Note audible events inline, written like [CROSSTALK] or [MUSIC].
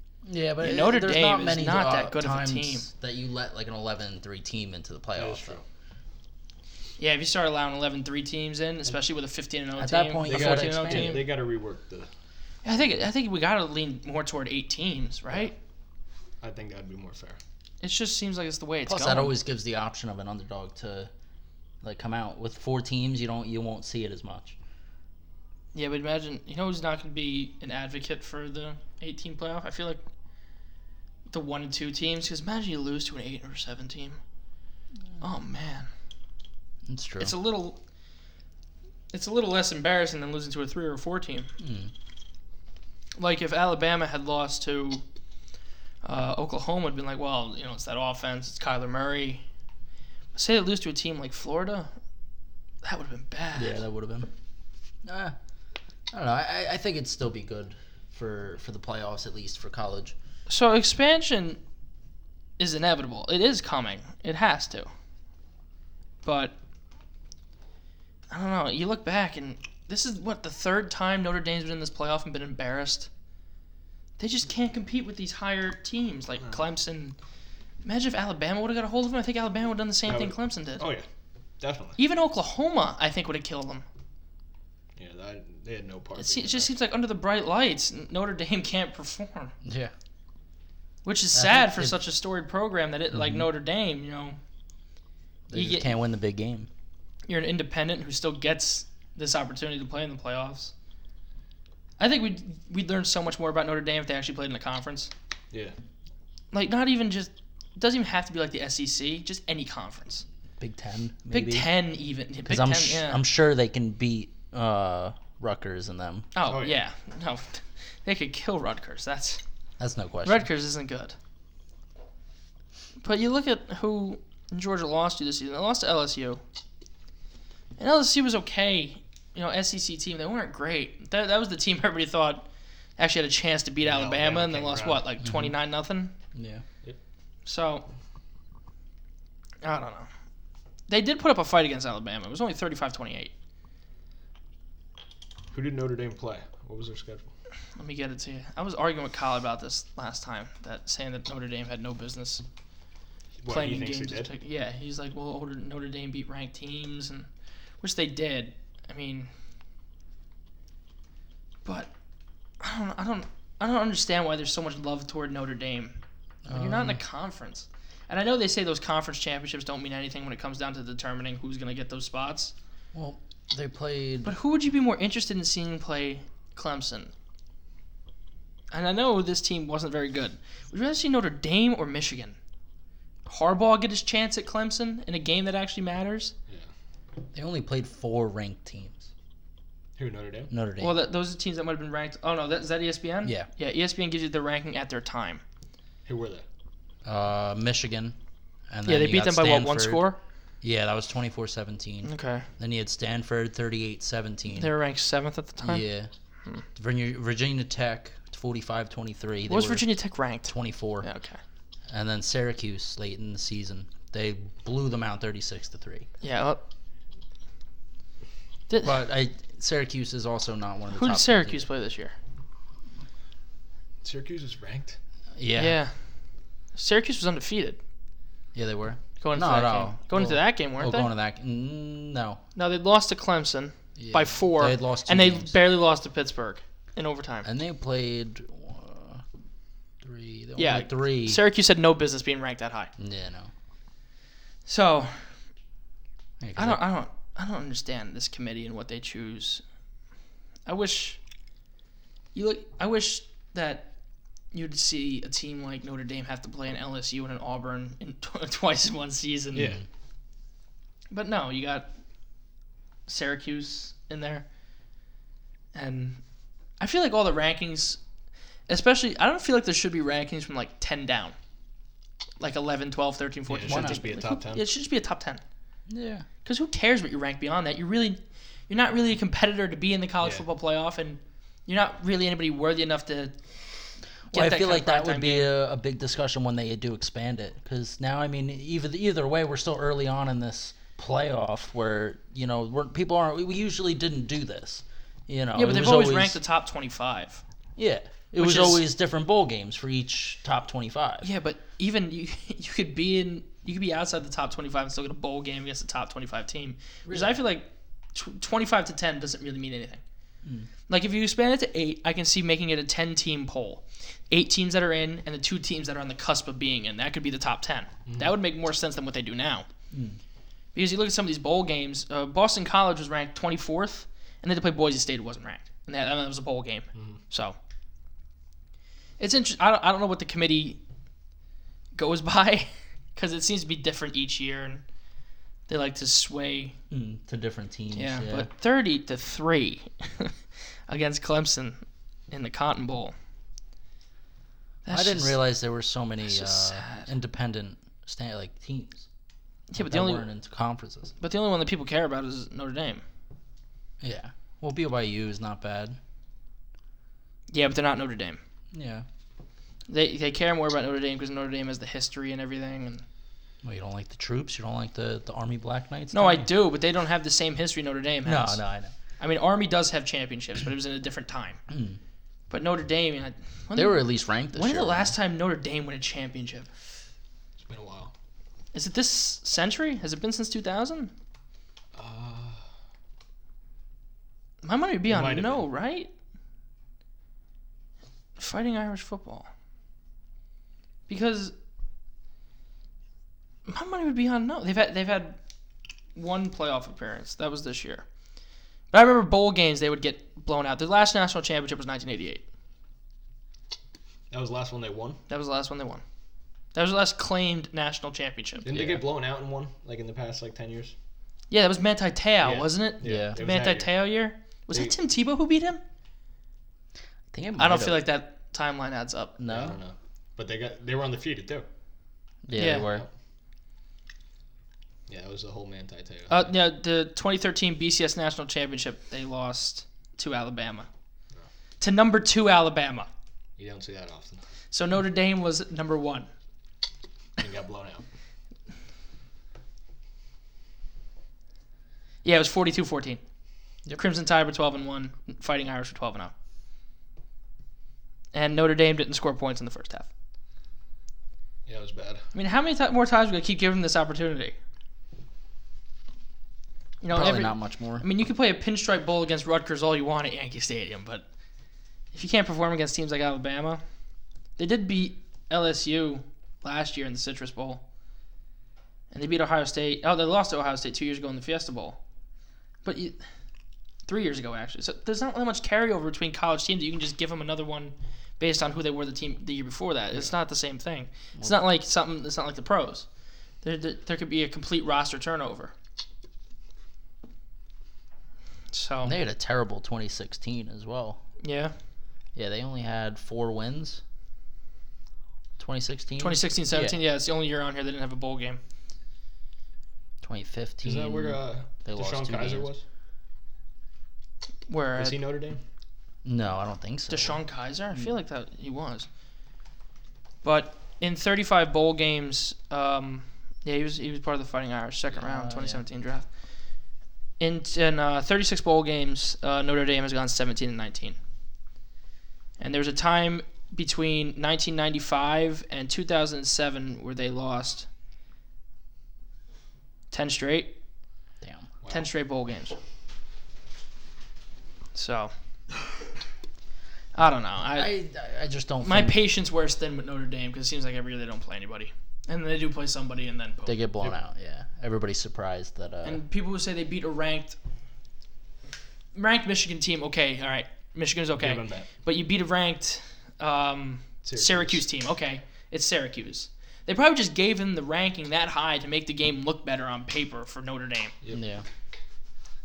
Yeah, but Yeah, it- Notre there's Dame not is many not uh, that good of a times team. that you let like an 11-3 team into the That is playoffs. true. though. Yeah, if you start allowing 11 3 teams in, especially with a 15 and 0 At team, that point, a you 14 gotta and 0 expand. team. Yeah, they got to rework the. I think I think we gotta lean more toward eight teams, right? I think that'd be more fair. It just seems like it's the way it's Plus, going. that always gives the option of an underdog to like come out with four teams. You don't. You won't see it as much. Yeah, but imagine you know who's not going to be an advocate for the 18 playoff. I feel like the one and two teams. Because imagine you lose to an eight or seven team. Oh man, It's true. it's a little. It's a little less embarrassing than losing to a three or a four team. Mm. Like if Alabama had lost to uh, Oklahoma, it'd been like, well, you know, it's that offense. It's Kyler Murray. Say they lose to a team like Florida, that would have been bad. Yeah, that would have been. Uh, I don't know. I, I- I think it'd still be good for for the playoffs, at least for college. So expansion is inevitable. It is coming. It has to. But I don't know. You look back and this is what the third time Notre Dame's been in this playoff and been embarrassed. They just can't compete with these higher teams like Clemson. Imagine if Alabama would have got a hold of them. I think Alabama would have done the same That thing would've- Clemson did. Oh yeah, definitely. Even Oklahoma, I think, would have killed them. Yeah, that, they had no part. It, se- being it just there. seems like under the bright lights, Notre Dame can't perform. Yeah. Which is I sad think for if- such a storied program that it like Notre Dame, you know, They You just get- can't win the big game. you're an independent who still gets this opportunity to play in the playoffs. I think we'd we'd learn so much more about Notre Dame if they actually played in the conference. Yeah, Like not even just it doesn't even have to be like the SEC, just any conference. Big Ten, maybe. Big Ten even. Yeah, Big Because I'm, Ten, sh- yeah. I'm sure they can beat uh, Rutgers and them. oh, Oh, yeah. yeah. No. [LAUGHS] They could kill Rutgers. That's That's no question. Rutgers isn't good. But you look at who Georgia lost to this season. They lost to LSU. And LSU was okay. You know, SEC team, they weren't great. That, that was the team [LAUGHS] everybody thought actually had a chance to beat Alabama, Alabama and they came lost, around. what, like 29 nothing? yeah. So, I don't know. They did put up a fight against Alabama. It was only 35 28. who did Notre Dame play? What was their schedule? Let me get it to you. I was arguing with Kyle about this last time, that saying that Notre Dame had no business What playing he in thinks games. they with did? Tech- yeah, he's like, well, Notre- Notre Dame beat ranked teams, and which they did. I mean, but I don't, I don't, I don't understand why there's so much love toward Notre Dame. When you're not in a conference, and I know they say those conference championships don't mean anything when it comes down to determining who's going to get those spots. Um, Well, they played. But who would you be more interested in seeing play Clemson? And I know this team wasn't very good. Would you rather see Notre Dame or Michigan? Harbaugh get his chance at Clemson in a game that actually matters? They only played four ranked teams. Who Notre Dame? Notre Dame. Well, that, those are teams that might have been ranked. Oh, no, that, is that ESPN? Yeah. Yeah, E ESPN gives you the ranking at their time. Who were they? uh, Michigan. And yeah, then they you beat got them by what, one Stanford. score? Mm. Yeah, that was 24-17. Okay. Then you had Stanford 38-17. They were ranked seventh at the time. Yeah. Virginia, Virginia Tech 45 23. What was Virginia Tech ranked? 24. Yeah, okay. And then Syracuse late in the season. They blew them out 36 to [LAUGHS] 3. Yeah. uh, well- Did- But I, Syracuse is also not one of the who top did teams Syracuse either. play this year? Syracuse is ranked. Yeah. yeah. yeah. Syracuse was undefeated. they were. Going into No, that no. game. Going into Well- that game, Oh, weren't going they? to that. mm, No. No, they lost to Clemson Yeah. by four, They had lost two and they games. barely lost to Pittsburgh in overtime. and they played uh, three. They only Yeah, had three. Syracuse had no business being ranked that high. yeah, no. So Yeah, 'cause I they- don't, I don't, I don't understand this committee and what they choose. I wish you look. I wish that you'd see a team like Notre Dame have to play an LSU and an Auburn in [LAUGHS] tw- twice in one season. Yeah. But no, you got Syracuse in there. And I feel like all the rankings, especially, I don't feel like there should be rankings from like 10 down. Like 11, 12, 13, 14. should 15. just be a Like, top who- 10. It should just be a top 10. Yeah. Because who cares what you rank beyond that? You really, you're not really a competitor to be in the college Yeah. football playoff, and you're not really anybody worthy enough to. Well, I that feel kind like that of primetime would be a, a big discussion when they do expand it, because now, I mean, either either way, we're still early on in this playoff where you know we're, people aren't. We, we usually didn't do this, you know. Yeah, but it they've was always ranked the top 25. Yeah, it which was is- always different bowl games for each top twenty-five. Yeah, but even you, [LAUGHS] you could be in, you could be outside the top 25 and still get a bowl game against a top 25 team. Because I feel like tw- 25 to 10 doesn't really mean anything. Like if you expand it to eight, I can see making it a 10 team poll, eight teams that are in, and the two teams that are on the cusp of being in. That could be the top 10. That would make more sense than what they do now. Because you look at some of these bowl games, uh, Boston College was ranked 24th, and then they played Boise State, who wasn't ranked, and that, that was a bowl game. So it's interesting. I don't, I don't know what the committee goes [LAUGHS] by because it seems to be different each year, and they like to sway. Mm, to different teams. Yeah, Yeah, but 30 to three [LAUGHS] against Clemson in the Cotton Bowl. That's I didn't just- realize there were so many uh, just sad. independent stand like teams Yeah, but that the only weren't into conferences. but the only one that people care about is Notre Dame. Yeah, well, BYU is not bad. Yeah, but they're not Notre Dame. Yeah, They they care more about Notre Dame because Notre Dame has the history and everything. And well, you don't like the troops. You don't like the the Army Black Knights. no, I do. do, but they don't have the same history Notre Dame No, has. no, I know. I mean, Army does have championships, but it was in a different time. But Notre Dame, I- when, They were at least ranked this Mm. when year. the last time Notre Dame won a championship? It's been a while. Is it this century? Has it been since 2000? Uh, My money would be on might have no, right? Fighting Irish football. Because my money would be on no. They've had they've had one playoff appearance. That was this year. But I remember bowl games they would get blown out. Their last national championship was 1988. that was the last one they won. That was the last one they won. That was the last claimed national championship. Didn't they Yeah. get blown out in one like in the past like ten years? Yeah, that was Manti Te'o, Yeah. wasn't it? Yeah. it was that Manti year. Te'o year. Was They- that Tim Tebow who beat him? I, think it I might don't have- feel like that timeline adds up. No. I don't know. But they got they were undefeated too. Yeah, Yeah. they were. Yeah, that was the whole Manti Te'o. Uh, no, the 2013 BCS National Championship, they lost to Alabama. To number two Alabama. you don't see that often. So Notre Dame was number one. And got blown out. Yeah, it was 42 14. Yep. Crimson Tide were 12 and 1. Fighting Irish were 12 and 0. And Notre Dame didn't score points in the first half. Yeah, it was bad. I mean, how many ti more times are we going to keep giving them this opportunity? You know, Probably every, not much more. I mean, you can play a pinstripe bowl against Rutgers all you want at Yankee Stadium, but if you can't perform against teams like Alabama, they did beat LSU last year in the Citrus Bowl, and they beat Ohio State. Oh, they lost to Ohio State two years ago in the Fiesta Bowl, but you, three years ago actually. So there's not that much carryover between college teams that you can just give them another one based on who they were the team the year before that. It's not the same thing. It's not like something. It's not like the pros. There, there, there could be a complete roster turnover. So They had a terrible 2016 as well. yeah, Yeah, they only had four wins. 2016, 2016, 17. Yeah. it's the only year on here they didn't have a bowl game. 2015. Is that where uh, they lost Deshaun two Kaiser games. was? Where Was uh, he Notre Dame? No, I don't think so. mm. Deshaun Kaiser? I feel like that he was. But in 35 bowl games, um, yeah, he was he was part of the Fighting Irish second Uh, round yeah. 2017 draft. In in uh, 36 bowl games, uh, Notre Dame has gone 17 and 19. And there was a time between 1995 and 2007 where they lost 10 straight. Damn. 10 straight bowl games. So, I don't know. I, I, I- I just don't. my think patience wears thin with Notre Dame because it seems like every year they don't play anybody. And they do play somebody and then boom. they get blown out. Yeah, everybody's surprised that. Uh, And people who say they beat a ranked ranked Michigan team, okay, all right. Michigan's okay. Give him that. But you beat a ranked um, Syracuse team. Okay, it's Syracuse. They probably just gave him the ranking that high to make the game look better on paper for Notre Dame. Yep. Yeah.